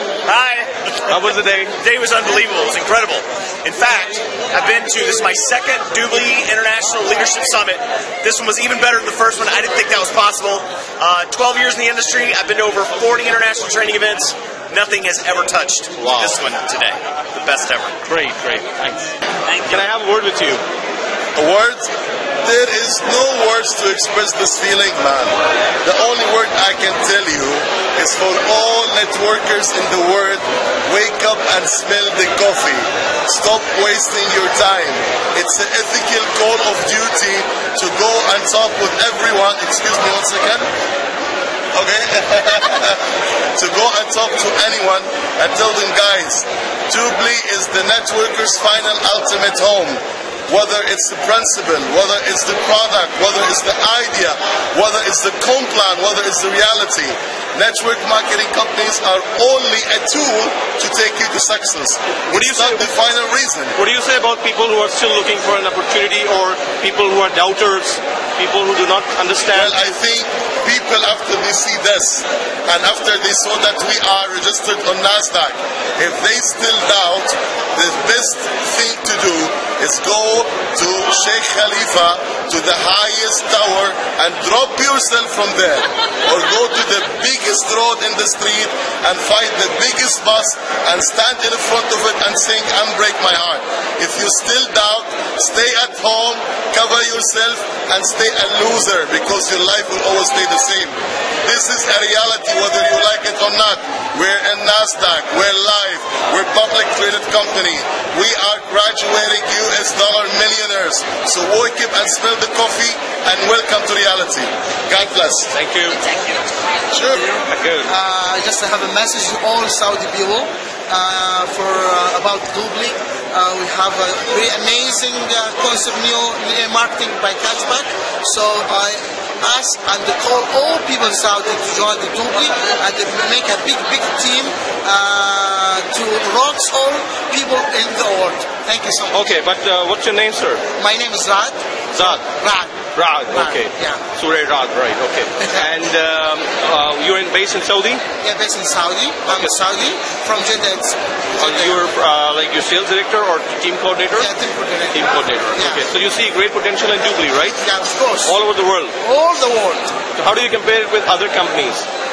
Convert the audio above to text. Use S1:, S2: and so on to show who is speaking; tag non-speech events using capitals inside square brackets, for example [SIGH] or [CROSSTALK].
S1: Hi.
S2: How was the day?
S1: The day was unbelievable. It was incredible. In fact, I've been to this is my second Dubli International Leadership Summit. This one was even better than the first one. I didn't think that was possible. Uh, 12 years in the industry. I've been to over 40 international training events. Nothing has ever touched
S2: Wow.
S1: this one today. The best ever.
S2: Great, great. Thanks.
S1: Thank
S2: Can I have a word with you?
S3: A word? There is no words to express this feeling, man. The only word I can tell you is for all networkers in the world, wake up and smell the coffee. Stop wasting your time. It's an ethical call of duty to go and talk with everyone. Excuse me one second. Okay? [LAUGHS] to go and talk to anyone and tell them, guys, Dubli is the networker's final ultimate home. Whether it's the principle, whether it's the product, whether it's the idea, whether it's the comp plan, whether it's the reality. Network marketing companies are only a tool to take you to success.
S2: What do you
S3: it's not
S2: say-
S3: the final reason.
S2: What do you say about people who are still looking for an opportunity or people who are doubters, people who do not understand?
S3: Well, I think people after they see this and after they saw that we are registered on NASDAQ, if they still doubt, the best thing to do is go to Sheikh Khalifa to the highest tower and drop yourself from there or go to the biggest road in the street and find the biggest bus and stand in front of it and sing Unbreak My Heart. If you still doubt, stay at home, cover yourself and stay a loser because your life will always stay the same. This is a reality whether you like it or not. We're in NASDAQ, we're live, we're public traded company. We are graduating US dollar millionaires. So wake up and smell the coffee and welcome to reality. God bless.
S2: Thank you. Thank you.
S3: Sure.
S2: Good.
S4: Uh, just to have a message to all Saudi people uh, for uh, about Dubli. Uh, we have a very amazing uh, concept new marketing by cashback. So I ask and call all people in Saudi to join the Dubli and make a big, big team uh, to rocks all people in the world. Thank you so much.
S2: Okay, but uh, what's your name, sir?
S4: My name is Rad.
S2: Zad.
S4: Rad.
S2: Rad, okay.
S4: yeah.
S2: Surey Rad, right, okay. [LAUGHS] and um, uh, you're in, based in Saudi?
S4: Yeah, based in Saudi. I'm
S2: Okay.
S4: Saudi from Jeddah.
S2: Uh, you're uh, like your sales director or team coordinator?
S4: Yeah, team coordinator.
S2: Team coordinator.
S4: Yeah.
S2: Okay, so you see great potential in Dubli, right?
S4: Yeah, of course.
S2: All over the world.
S4: all the world.
S2: So how do you compare it with other companies?